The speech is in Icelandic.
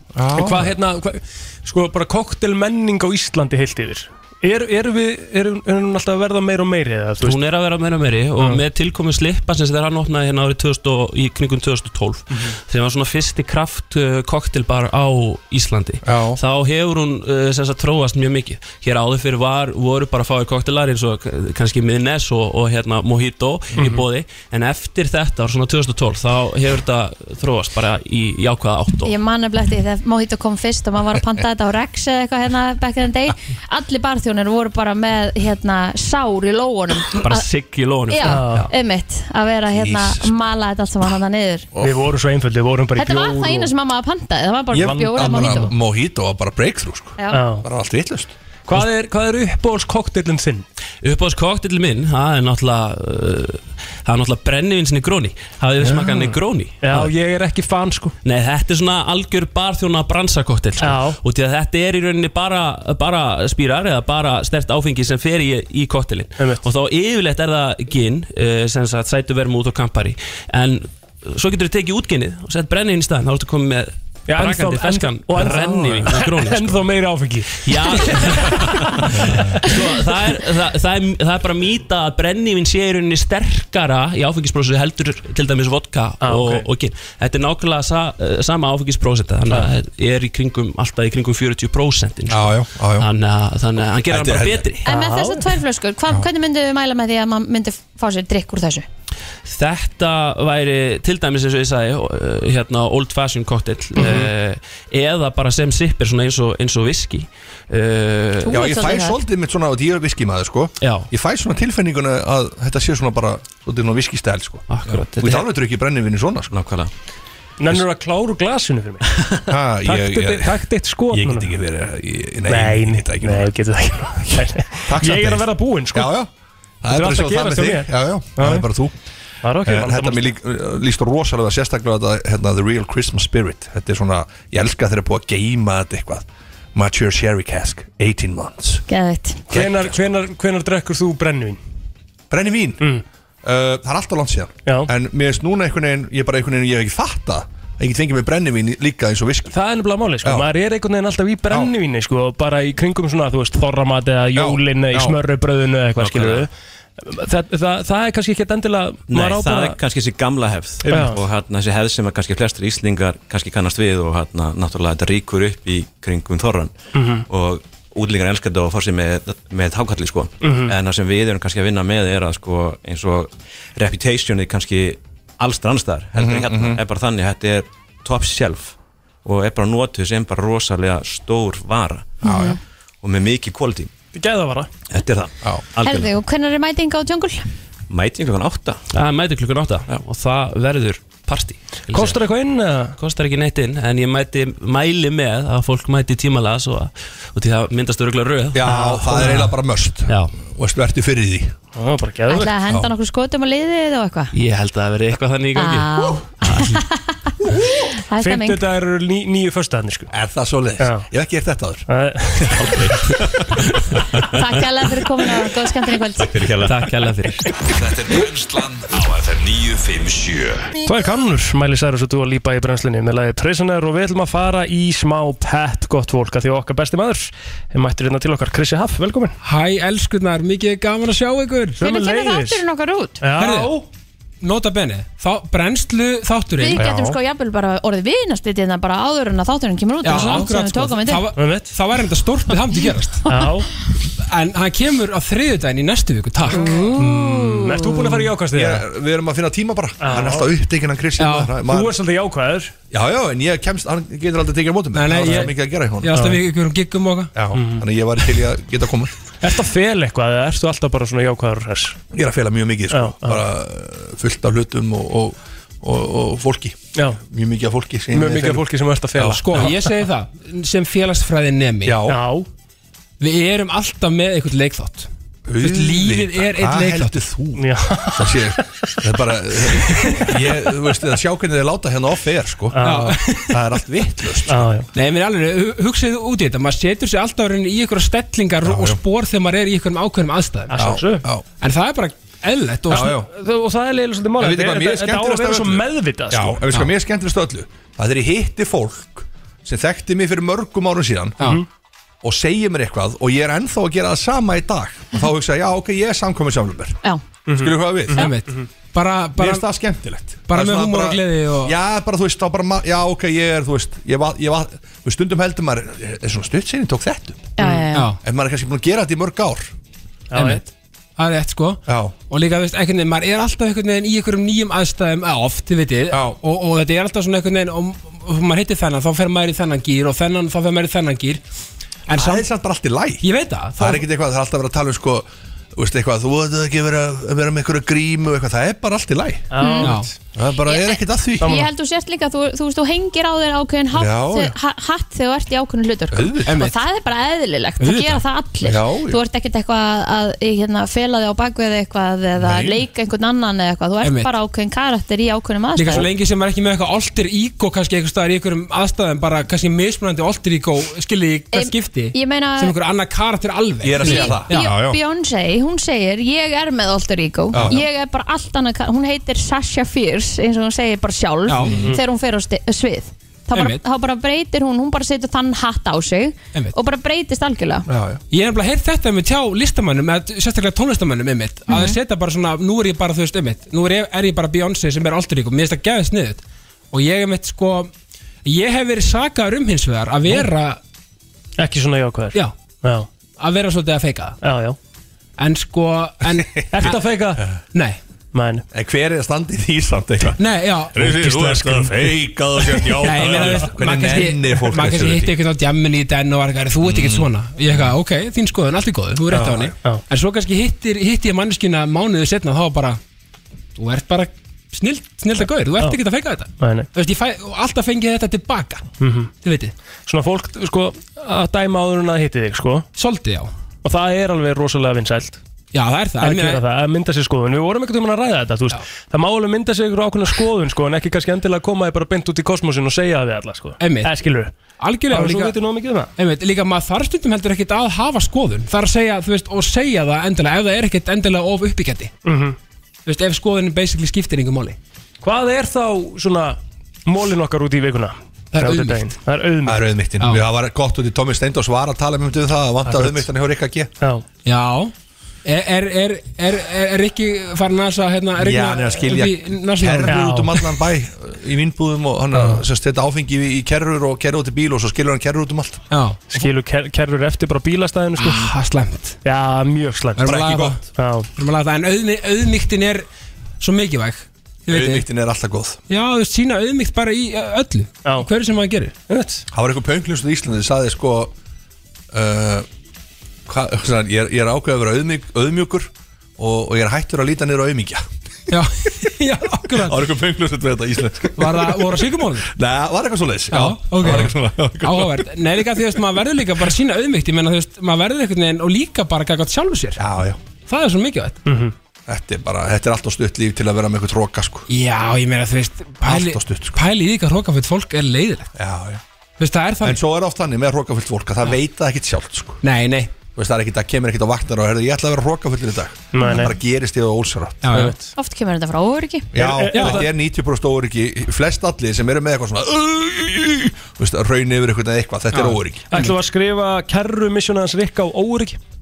En hvað hérna, hvað, sko bara koktelmenning á Íslandi heilt yfir Er, er, við, er, er hún alltaf að verða meir og meiri eða, þú veist? Hún er að vera meira og meiri og með tilkomin slippa sem þegar hann opnaði hérna árið 2000 og, í kringum 2012 þegar var svona fyrsti kraft uh, koktelbar á Íslandi Já. þá hefur hún uh, sem sagt tróast mjög mikið hér áður fyrir var, voru bara fáið koktelar eins og k- kannski Midnes og, og hérna Mojito í bóði en eftir þetta ár svona 2012 þá hefur þetta þróast bara í, í ákvaða átt og Ég man að bletti þegar Mojito kom fyrst og maður var að panta þetta á Rex eða eitthvað hérna back in the day Allir barþjónir voru bara með hérna sár í lóunum bara Að- sigg í sko. lónum Já, ummitt, að vera hérna Jesus. mala þetta allt saman hann niður Við vorum svo einföld, við vorum bara í Þetta var bjór það eina sem mamma pantaði, það var bara bjóra Mojito mojito Mojito var bara breakthrough sko. Já. Bara allt vittlust Hvað er, hvað er uppbóls koktelin þinn? Uppáðs koktelin minn, það er náttúrulega uh, það er náttúrulega brennivins Negroni hafið þið smakað Negroni Já, ég er ekki fan sko Nei, þetta er svona algjör barþjóna bransakoktel sko. og því að þetta er í rauninni bara, bara spýrar eða bara stert áfengi sem fer í, í koktelin og þá yfirleitt er það gin uh, sem sagt sætu vermút og kampari en uh, svo getur þú tekið útginnið og sett brennivinn í staðinn, þá ertu komið með Já, ennþá- brakandi feskan og ennþá- brennivinn Negroni sko. Ennþá meiri áfengi Já Sko, það, er, það, það, er, það er bara mýta að brennivinn sé í rauninni sterkara í áfengisprósentu heldur til dæmis vodka Ah, og, ok. og gin Þetta er nákvæmlega sa, eh, sama áfengisprósenta þannig að það er í kringum, alltaf í kringum 40% já, já, já, já. Þannig, að, þannig að hann gerir hann Þetta bara er- betri En með þessar tvær flöskur, hva, hvernig myndu við mæla með því að maður myndi fá sér drikk úr þessu? Þetta væri til dæmis eins og ég sagði eh, hérna, old fashion cocktail Mhm. mm eða bara sem sippir svona eins og, eins og viski uh, Já, ég fæ svolítið mitt svona, því ég er viskimæður sko Já. Ég fæ svona tilfinninguna að þetta sé svona bara Svolítið svona viskistæl sko Akkurat, Þú veit alveg drukkið brennivinni svona sko Nákvæmlega Nennur að klára úr glasinu fyrir mig Ha, ég, Taktu- ég, Taktu eitt skot ég get núna. ekki verið ég- Nei, Nei, ég get ekki nei, núna. ég getur það ekki Takk samt, Ég er Dave. að verða búinn sko Já, já Það Þetta er bara allt svo að það gerast með hjá þig mér. Já, já, það er bara þú Það er ok, Eh, bara Þetta saman- mér lík- líst rosalega sérstaklega að þetta, hérna, The Real Christmas Spirit Þetta er svona, ég elska þegar er búið að geima þetta eitthvað Mature Sherry Cask, 18 months Geðvitt Hvenar, hvenar, hvenar drekkur þú brennivín? Brennivín? Mm. Uh, það er alltaf langt síðan já. En mér veist núna einhvern veginn, ég er bara einhvern veginn, ég hef ekki fatta að ég get fengið mér brennivín í- líka eins og viski Það er nefnilega máli, sko, maður er einhvern veginn alltaf í brennivíni, sko, bara í kringum svona, þú veist, þorramat eða jólin eða í já. smörrubröðinu eða eitthvað, skilur Nákvæmlega. það, það, það er kannski ekki endilega, Nei, maður á það bara er kannski þessi gamla hefð Já. og hérna þessi hefð sem að kannski flestir íslingar kannski kannast við og hérna náttúrulega þetta ríkur upp í kringum þorran Mhm. og útlingar elskar þetta og fór sér með, með hákalli sko Mhm. en það sem við erum kannski að vinna með er að sko eins og reputationið kannski allstar allstar heldur Mhm, en hérna mhm. er bara þannig þetta er top shelf og er bara notuð sem bara rosalega stór vara Já, já. og með mikið quality Gæðavara Þetta er það, algjörlega Herðu, og hvernig er mæting á jungle? Mæting klukkan 8 Það mæti klukkan 8 og það verður partí Kostar eitthvað inn? Kostar ekki neitt inn en ég mæti, mæli með að fólk mæti tímalega svo að, og því það myndast öruglega röð Já, það er eiginlega bara möst Já Og ertu ertu fyrir því Það er bara Ætlaði að henda nokkur skotum á liðið og eitthvað? Ég held að það verði eitthvað þannig í gangi Það er stemming Fymtudag eru ný, nýju förstaðarnir, sko Er það svo leiðis? Ég hef ekki gert þetta aður Takk hérlega fyrir komin og góð skemmtinn í kvöld fyrir kjalla Takk kjalla fyrir Þetta er Brenslan á FM 957 Það er kannur, Mæli Særus og þú að lípa í brennslunni með lagið Prisoner og við ætlum að fara í smá pep gott fólk að því okkar besti maður er mættur hérna til okkar, Krissi Haff, velkomin Hæ elskunar, mikið gaman að sjá ykkur Hvenær kemur Sömuleiðis. þátturinn okkar út? Já. Herðu, nota bene þá, brennslu þátturinn Við getum sko jafnvel bara orðið vinarspitið en bara áður en að þátturinn kemur út Já, og svo langt sem akkurat við sko, tókum við til. það var, það var enda stórt með hamdi gerast En hann kemur á þriðudaginn í næstu viku, takk mm. Ert þú búin að fara í jákvæðstig, eða? Við erum að finna tíma bara Hann er alltaf upptekinn hann Kristján maður- maður- svolítið jákvæður Já, já, en ég kemst, hann getur aldrei tekið á mótum nei, Það er ég- svo mikið að gera í hún Ég er alltaf í ykkurum um giggum og Já, þannig að ég var til í að geta komið Ertu að fela eitthvað eða ertu alltaf bara svona jákvæður og hress? Ég er að fela mjög mikið, sko Bara uh, fullt af hlutum og, og, og, og fólki já. Mjög mikið af fólki sem Mjög ég mikið af fel. fólki sem ert að fela Sko, ég segi það, sem félagsfræði nemi Já. Við erum alltaf með eitthvað leikþátt Þú veist, Lífið er eitt Hvað leikþátt heldur þú? Það sé, það er bara ég, Þú veist, að sjá hvernig þið láta hérna off air, sko Já. Það er allt sko. vittlust Nei, mér er alveg, hugsaðu út í þetta maður setur sér alltaf rauninni í ykkur stellingar og spór þegar maður er í ykkur ákveðnum aðstæðum Að sjálfsögðu. En það er bara eðlætt og Já, já. Og það er leiðilega svolítið mál En veitir hvað, mér er Þetta á að skemmtilegast vera af svo öllu. meðvitað Já, sko. en veitir hvað, mér er skemmtilegast af öllu Það er ég hitti fólk sem þekkti mig fyrir mörgum árum síðan Mhm. og segir mér eitthvað og ég er ennþá að gera það sama í dag og þá hugsa ég, já, ok, ég er samkomið samlumber Já. Skilur hvað við? Mhm. Einmitt. Mhm. Bara, Mér bara finnst það skemmtilegt bara Það er með svona húmor og bara- gleði og- Já, bara þú veist, þá bara, ma- já, ok, ég er, þú veist Ég var, ég var, við stundum heldur maður Er svona stutt sinni, tók þetta Já, já, já. En maður er kannski búin að gera þetta í mörg ár Einmitt. Það er rétt sko Já. Og líka, þú veist, einhvern veginn, maður er alltaf einhvern veginn í einhverjum nýjum aðstæðum eh, oft, þið veitir og, og þetta er alltaf svona einhvern veginn og, og maður hittir þennan, þá fer maður í þennan gýr og þennan, þá fer maður í þennan gýr En Það er samt bara allt í læg Ég veit það Það er ekkert eitthvað, það er alltaf að vera að tala um sko Þú veist eitthvað, þú veit ekki að vera, að vera með einhverju grímu og eitthvað, það er bara allt í læg Já. Já. Það er bara, er ekkert að því Ég held þú sért líka, þú, þú veist, þú hengir á þér ákveðin hatt, Já, já. ha- hatt þegar þú ert í ákveðin hlutur Auðvitað. og það er bara eðlilegt, það Auðvitað. gera það allir Já, já. þú ert ekkert eitthvað að, að hérna, fela þig á bakveð eitthvað eða Nei. leika einhvern annan eða eitthvað, þú ert Einmitt. bara ákveðin karakter í ákveðin Líka svo maður lengi sem maður er ekki með eitthvað alter ego kannski eitthvað staðar í einhverjum aðstæðum bara kannski mismunandi alter ego skilji í hvert Em, skipti ég meina- sem einhver annar karakter alveg Ég er að segja það. Já, Já, já. Beyoncé, hún segir, ég er með alter ego, Já, já. ég er bara allt annað kar- hún heitir Sasha Fierce eins og hún segir bara sjálf Já. Mhm. þegar hún fer á sti- svið þá bara, Einmitt. þá bara breytir hún, hún bara setur þann hatt á sig Einmitt. og bara breytist algjörlega já. Ég er nefnilega heyrt þetta með tjá listamannum eða sérstaklega tónlistamannum einmitt að Mhm. þeir setja bara svona, nú er ég bara þú veist einmitt nú er ég, er ég bara Beyoncé sem er alter ego mér finnst það gæðið sniðut og ég einmitt sko ég hef verið sakaður um hins vegar að vera Ekki svona jákvæður Já, já. að vera svolítið að feika það Já, já En sko en, Ertu að feika? Nei Mæn En hver er að standa í því samt eitthvað? Nei, já Nei, ég meina, þú veist, maður kannski- Maður kannski hitti eitthvað á djammin í den og var eitthvað, þú ert ekkert svona Ég eitthvað, ok, þín skoðun, allt er góð, þú er rétt á Mm. Já, henni já. En svo kannski hittir, hitti ég manneskina mánuðu setna þá bara, þú ert bara snild, snild að gaur, þú ert ekkert að feika þetta Mæn Þú veist, ég fæ, og alltaf fengið þetta tilbaka Þið veitir Mhm. Svona fólk sko að dæma áður en að hitti þig sko Soltið já Og það er alveg rosalega vinsælt Já það er það Að en ég meina- gera það, að mynda sér skoðun Við vorum ekkert um að ræða þetta þú veist Það má alveg mynda sér ykkur ákveðna skoðun sko En ekki kannski endilega koma þig bara beint út í kosmosin og segja það við alla sko Einmitt. Það skilur Algjörlega Bara og svo líka- veitir nóg mikið um það Einmitt, líka maður þarf stundum heldur ekkert að hafa skoðun Það er að segja, þú veist, og segja það endilega Ef það er ekkert endilega of uppbyggjandi Mhm. Þú veist, ef skoðunin basically skiptir yngur máli Hvað er þá svona mólin okkar út í vikuna? Það er Þrjá til auðmýkt. daginn. Það er auðmýkt Það er auðmýttin, Já. það var gott út í Tommi Steindós var að tala mjög um það, það vantar Akkurat. auðmýttan hjá Rikka G Já, Já Er, er, er, er, er, er ekki farin að það hérna Já, hann er að skilja kerrur út um allan bæ í vinnbúðum og hann er sem stetta áfengi í- í kerrur og kerrur út í bíl og svo skilur hann kerrur út um allt Já. Skilur ker kerfur eftir bara bílastæðinu sko. ah, Slemt Já, mjög slemt Erum að laga það. Já. Erum að laga það, En auðmi, auðmygtin er svo mikilvæg Þið vitið. Auðmýttin er alltaf góð Já, þú veist, sína auðmygt bara í ö, öllu Já. Hverju sem maður gerir Það var eitthvað pöngljónsnur í Íslandi, það sagði sko uh, hva, sann, ég, er, ég er ákveð að vera auðmjúk, auðmjúkur og, og ég er hættur að líta niður á auðmíkja Já, já, akkurat Það var eitthvað pöngljónsnur við þetta í Íslandi Var það, voru síkumónum? Nei, það var eitthvað svo leiðis Já, ok. ok Áhugavert, nei líka því að maður verður líka bara að sína auðmygt Ég menna þú veist, maður verður einhvern veginn og líka bara gægat sjálfu sér Já, já Það er svo mikilvægt Þetta er bara, þetta er alltaf stutt líf til að vera með eitthvað tróka sko Já, ég meina þú veist Pæli, Alltaf stutt, sko. pæli í því hvað hrókafullt fólk er leiðilegt Já, já Þú veist, það er En svo er oft þannig með hrókafullt fólk að það veit það ekkit sjálft sko. Nei, nei Þú veist, það er ekkit, það kemur ekkit á vaknar og herðu, ég ætla að vera hrókafullur í dag Nei, nei. Það bara gerist þið á ólsarátt Já, já, oft kemur þetta frá óryggi þetta er 90% óryggi Flest allir sem eru með eitthvað svona "Ugh", Þú veist, raun yfir eitthvað eitthvað Þetta er óryggi Ætlum við að skrifa kerru missionans Rikka á órygg